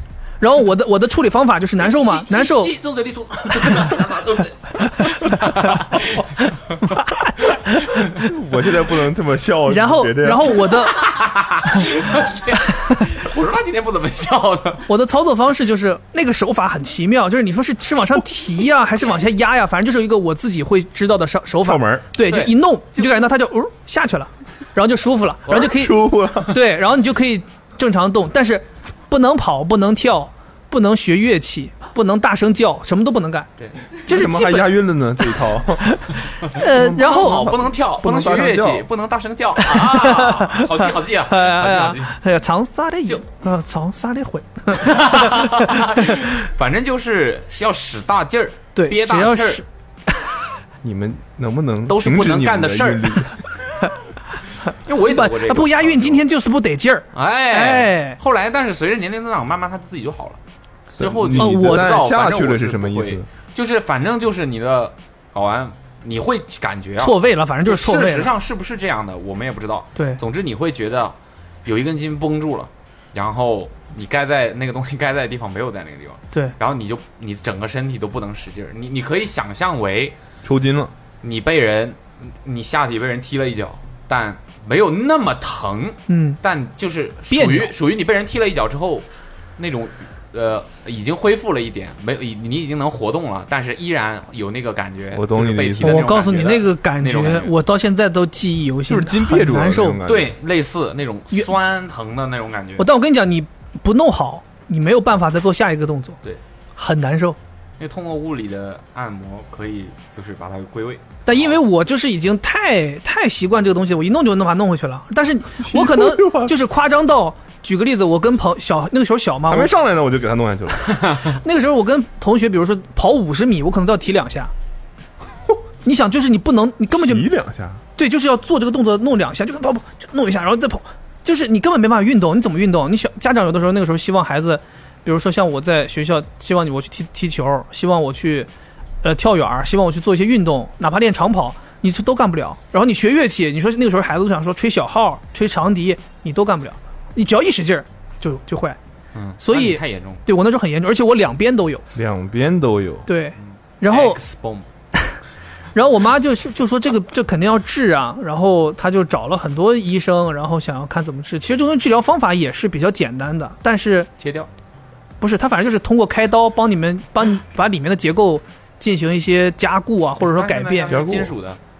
然后我的我的处理方法就是难受嘛吸，吸难受，吸从嘴里吐， 我现在不能这么 笑。然后别这样然后我的我说他今天不怎么笑 的，我的操作方式就是那个手法很奇妙，就是你说是是往上提呀、还是往下压呀、反正就是一个我自己会知道的手手法窍门儿。对，就对一弄你就感觉到它就呜、下去了，然后就舒服了，然后就可以舒服了。对，然后你就可以正常动，但是不能跑，不能跳，不能学乐器，不能大声叫，什么都不能干，对，就是怎么基还本押韵了呢？这一套 呃，然好后哦不能跳，不不能能学乐大声器，叫不能大 声叫啊！好记好记啊！哎呀哎好呀记好哎呀，长沙的就有，呃，长沙的混，记，反正就是是要使大劲儿，对，憋只大要气是儿，你们能不能都是不停止能你们干的的事儿 韵律因为我也得过这不个不押韵，今天就是不得劲儿。哎哎后来但是随着年龄增长，慢慢他自己就好了。之后你就哦的我知蛋道下反正去我了是什么意不思会？就是反正就是你的睾丸，你会感觉啊，错位了，反正就是错位事实了。上是不是这样的，我们也不知道。对总之你会觉得有一根筋绷住了，然后你该在那个东西该在的地方没有在那个地方，对，然后你就你整个身体都不能使劲儿。你你可以想象为抽筋啊了，你被人，你下体被人踢了一脚，但没有那么疼，嗯，但就是属别于扭属于你被人踢了一脚之后，那种呃已经恢复了一点，没有已你已经能活动了，但是依然有那个感觉。我懂就是你的被意踢思的那我种告诉你感觉那的个感那觉种感觉，我到现在都记忆犹新，就是筋憋住很了，难受那种。感觉对，类似那种越酸疼的那种感觉我。但我跟你讲，你不弄好，你没有办法再做下一个动作，对，很难受。因为通过物理的按摩可以就是把它归位。但因为我就是已经太太习惯这个东西，我一弄就能把它弄回去了。但是我可能就是夸张到，举个例子，我跟朋小那个时候小嘛，还我没上来呢，我就给他弄 下去了。那个时候我跟同学，比如说跑五十米，我可能都要提两 下。你想，就是你不能，你根本就提两下，对，就是要做这个动作，弄两下，就跟跑跑，就弄一下，然后再跑，就是你根本没办法运动，你怎么运动？你小家长有的时候那个时候希望孩子，比如说像我在学校，希望你我去踢踢球，希望我去呃跳远儿，希望我去做一些运动，哪怕练长跑，你是都干不了。然后你学乐器，你说那个时候孩子都想说吹小号、吹长笛，你都干不了，你只要一使劲儿就就会。嗯，所以那你太严重了。对我那时候很严重，而且我两边都有。两边都有，对，然后 X bomb，然后我妈就就说这个这肯定要治啊，然后她就找了很多医生，然后想要看怎么治。其实这种治疗方法也是比较简单的，但是切掉，不是她反正就是通过开刀帮你们帮你把里面的结构进行一些加固啊，或者说改变。加固金属的，